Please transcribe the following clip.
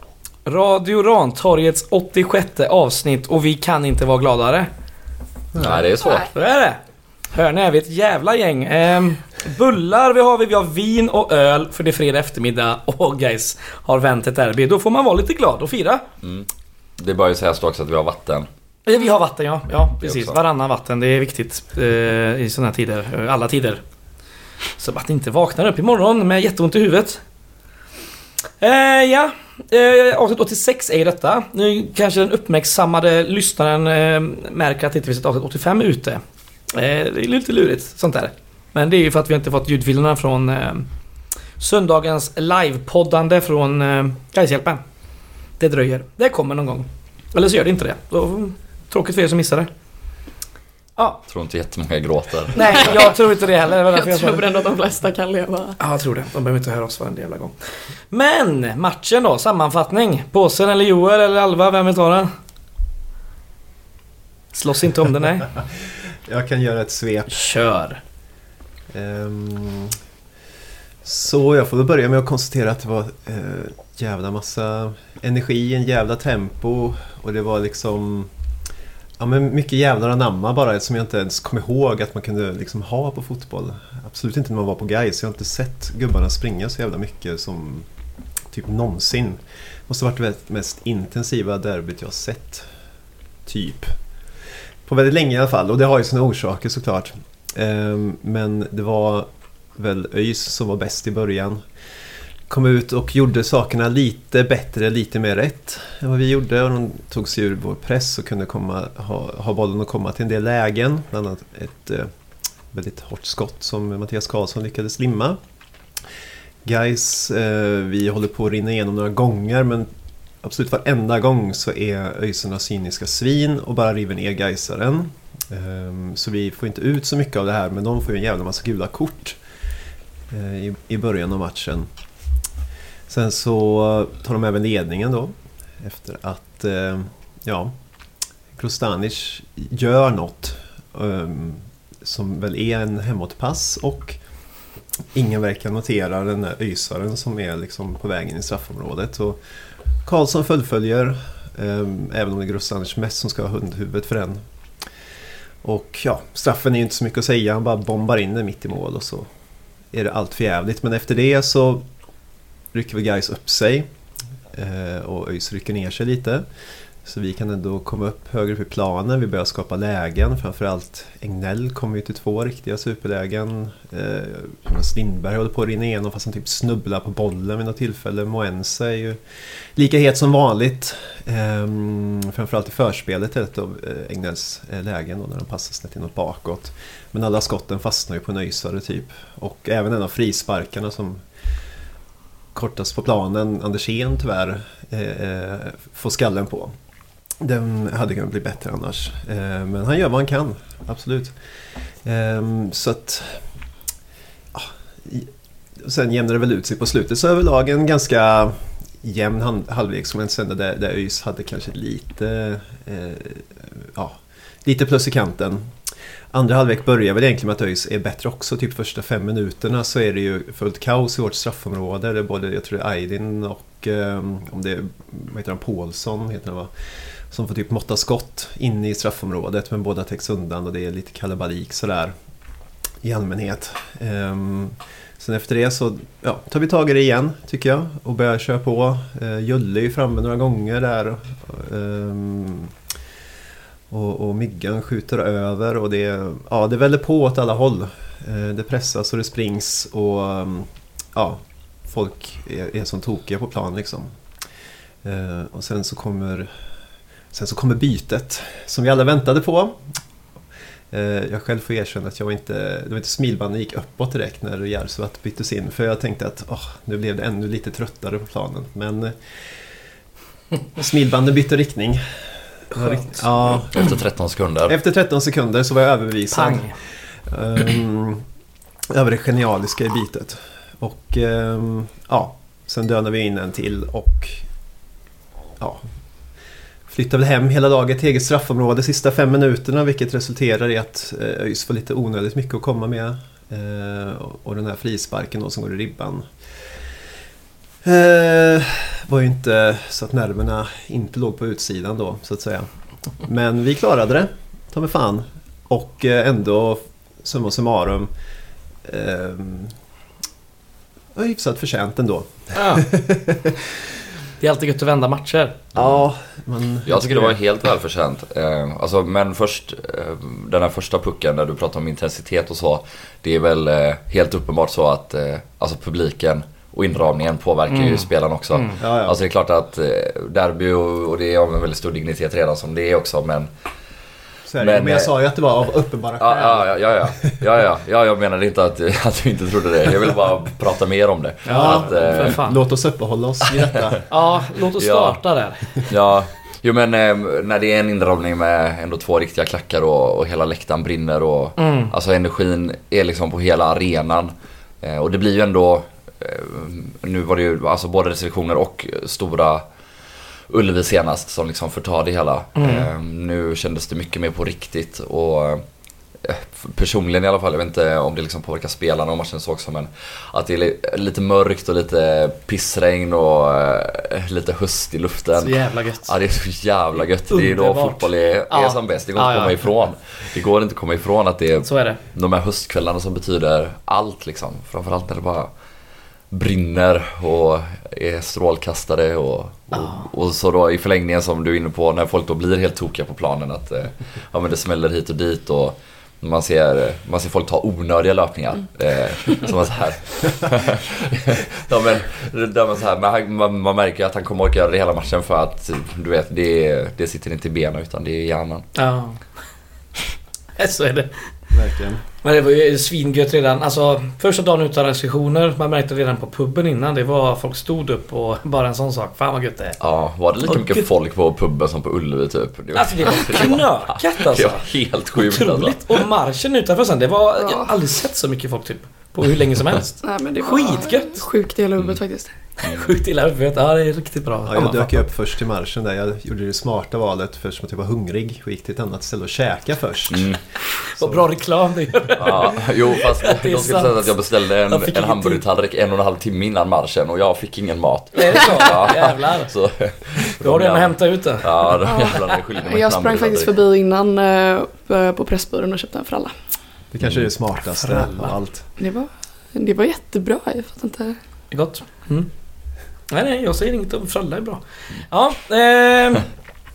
Radio Rantorgets 86 avsnitt och vi kan inte vara gladare. Nej, det är svårt. Så är det. Hör ni, är vi ett jävla gäng. Ehm, bullar vi har vi, vi har vin och öl för det är fredag eftermiddag och guys har vänt ett derby. Då får man vara lite glad och fira. Det bör ju sägas då också att vi har vatten. Eh, Vi har vatten ja, ja precis. också. Varannan vatten, det är viktigt eh, i sådana här tider. eh, Alla tider. Så att inte vaknar upp imorgon med jätteont i huvudet. Eh, ja, eh, avsnitt 86 är ju detta. Nu kanske den uppmärksammade lyssnaren eh, märker att det inte finns ett avsnitt 85 ute. Eh, det är lite lurigt sånt där. Men det är ju för att vi inte fått ljudfilerna från eh, söndagens livepoddande från eh, Gaishjälpen. Det dröjer. Det kommer någon gång. Eller så gör det inte det. Då, tråkigt för er som missade. Ja, Jag tror inte jättemånga gråter. nej jag tror inte det heller. Det var därför Jag sa det. tror ändå att de flesta kan leva. Ja, jag tror det. De behöver inte höra oss varenda jävla gång. Men matchen då, sammanfattning. Påsen eller Joel eller Alva, vem vill ta den? Slåss inte om den, nej. Jag kan göra ett svep. Kör. Ehm, så jag får väl börja med att konstatera att det var eh, jävla massa energi, en jävla tempo och det var liksom ja, men mycket jävlar anamma bara som jag inte ens kom ihåg att man kunde liksom ha på fotboll. Absolut inte när man var på Gais. Jag har inte sett gubbarna springa så jävla mycket som typ någonsin. Måste ha varit det mest intensiva derbyt jag har sett. Typ. På väldigt länge i alla fall och det har ju sina orsaker såklart. Ehm, Men det var väl ÖIS som var bäst i början. Kom ut och gjorde sakerna lite bättre, lite mer rätt än vad vi gjorde. Och de tog sig ur vår press och kunde komma, ha, ha bollen och komma till en del lägen. Bland annat ett eh, väldigt hårt skott som Mattias Karlsson lyckades limma. Guys, eh, vi håller på att rinna igenom några gånger men absolut varenda gång så är ÖISarna cyniska svin och bara river ner Gaisaren. Ehm, Så vi får inte ut så mycket av det här men de får ju en jävla massa gula kort eh, i- i början av matchen. Sen så tar de även ledningen då efter att eh, ja, Krostanic gör något ehm, som väl är en hemåtpass och ingen verkar notera den där ysaren som är liksom på vägen i straffområdet. Och Karlsson fullföljer ehm, även om det är Krostanic mest som ska ha hundhuvudet för den och ja, straffen är ju inte så mycket att säga. Han bara bombar in den mitt i mål och så är det allt för jävligt. Men efter det så rycker väl Gais upp sig eh, och ÖIS rycker ner sig lite. Så vi kan ändå komma upp högre upp i planen. Vi börjar skapa lägen. Framförallt Egnell kommer ju till två riktiga superlägen. Eh, Jonas Lindberg håller på att rinna igenom fast han typ snubblar på bollen vid något tillfälle. Moense är ju lika het som vanligt. Ehm, framförallt i förspelet är ett av eh, Egnells eh, lägen då, när han passar snett inåt bakåt. Men alla skotten fastnar ju på en öysare typ. Och även en av frisparkarna som kortast på planen, Andersén tyvärr, eh, eh, får skallen på. Den hade kunnat bli bättre annars. Eh, men han gör vad han kan, absolut. Ehm, så att... ja, i- sen jämnar det väl ut sig på slutet. Så överlag en ganska jämn hand- halvlek som en sände där, där ÖIS hade kanske lite... Eh, ja, lite plus i kanten. Andra halvlek börjar väl egentligen med att ÖIS är bättre också. Typ första fem minuterna så är det ju fullt kaos i vårt straffområde. Det är både, jag tror det är Aydin och eh, om det är, vad heter han, Paulsson heter han va? Som får typ måtta skott inne i straffområdet men båda täcks undan och det är lite kalabalik sådär. I allmänhet. Ehm, sen efter det så ja, tar vi tag i det igen tycker jag och börjar köra på. Eh, Julle är ju framme några gånger där. Ehm, och, och myggan skjuter över och det, ja, det väller på åt alla håll. Eh, Det pressas och det springs och mm, ja, folk är, är som tokiga på plan liksom. Eh, Och sen så kommer, sen så kommer bytet som vi alla väntade på. Eh, Jag själv får erkänna att jag var inte, det var inte smilbanden gick uppåt direkt när Järvsuvat byttes in för jag tänkte att åh, nu blev det ännu lite tröttare på planen. Men eh, smilbanden bytte riktning. Det var rikt- Ja, Efter 13 sekunder. efter 13 sekunder så var jag överbevisad. Pang. Ehm, över det genialiska i bitet. Och ehm, ja, sen dönar vi in en till och ja, flyttar väl hem hela laget till eget straffområde sista fem minuterna vilket resulterar i att eh, ÖIS får lite onödigt mycket att Ehm, komma med. Eh, och- och den här frisparken då som går i ribban. Eh, var ju inte så att nerverna inte låg på utsidan då så att säga. Men vi klarade det, ta mig fan. Och eh, ändå summa summarum eh, var hyfsat förtjänt ändå. Ja. Det är alltid gött att vända matcher. Ja, men... Jag tycker det var helt välförtjänt. Eh, alltså, men först, eh, den här första pucken där du pratade om intensitet och så. Det är väl eh, helt uppenbart så att eh, alltså publiken och inramningen påverkar ju Mm. spelaren också. Mm. Ja, ja. Alltså det är klart att eh, derby och, och det är av en väldigt stor dignitet redan som det är också men... så är det. men, men jag eh, sa ju att det var av uppenbara Ja, skäl. ja, ja, ja, ja, ja, ja jag menade inte att, att du inte trodde det. Jag ville bara prata mer om det. Ja, att, eh, För fan. Låt oss uppehålla oss i detta. Ja, låt oss Ja. starta där. Ja, jo men eh, när det är en inramning med ändå två riktiga klackar och, och hela läktaren brinner och Mm. alltså energin är liksom på hela arenan. Eh, och det blir ju ändå, eh, nu var det ju alltså både restriktioner och stora Ullevi senast som liksom förtar det hela. Eh, nu kändes det mycket mer på riktigt och eh, personligen i alla fall, jag vet inte om det liksom påverkar spelarna och matchen så också men att det är li- lite mörkt och lite pissregn och eh, lite höst i luften. Så jävla gött. Ja det är så jävla gött. Det är ju då Underbart. fotboll är, är Ja. som bäst. Det går inte Ja, att ja. komma ifrån. Det går inte att komma ifrån att det är Så är det. de här höstkvällarna som betyder allt liksom. Framförallt när det bara brinner och är strålkastare och, och, och så då i förlängningen som du är inne på när folk då blir helt tokiga på planen att eh, ja, men det smäller hit och dit och man ser, man ser folk ta onödiga löpningar. Eh, som är så här. ja, men, där man, så här men han, man, man märker ju att han kommer att göra det hela matchen för att du vet, det, det sitter inte i benen utan det är i hjärnan. Ja. Så är det. Verkligen. Men det var ju svingött redan. Alltså första dagen utan restriktioner. Man märkte redan på puben innan. Det var folk stod upp och bara en sån sak. Fan vad gött det är. Ja, var det lika Åh, mycket gud. folk på puben som på Ullevi typ? Det var- Alltså det var knökat Det alltså. var helt sjukt alltså. Otroligt. Och marschen utanför sen. Det var... Jag har Ja. aldrig sett så mycket folk typ. På hur länge som helst. Nej, men det var Skitgött. Sjukt i hela huvudet Mm. faktiskt. Sjukt illa huvudet. Ja det är riktigt bra. Ja, jag man dök ju fattar. upp först till marschen där. Jag gjorde det smarta valet först som att jag var hungrig och gick till ett annat ställe och käkade först. Mm. Vad bra reklam det gör. Ja, jo fast jag är ska sant. säga att jag beställde en, Jag fick en ingen hamburgertallrik en och en halv timme innan marschen och jag fick ingen mat. Är det så? Ja. Jävlar. Så, Då har du en att hämta ut det. Ja, de jävlarna är skyldiga mig en Jag sprang faktiskt hamburgertallrik. förbi innan eh, på Pressbyrån och köpte en för alla. Det kanske är det smartaste Fralla. av allt. Det var, det var jättebra. Jag fattar inte. Det är gott. Mm. Nej, nej, jag säger inget om fralla är bra. Ja, ehm,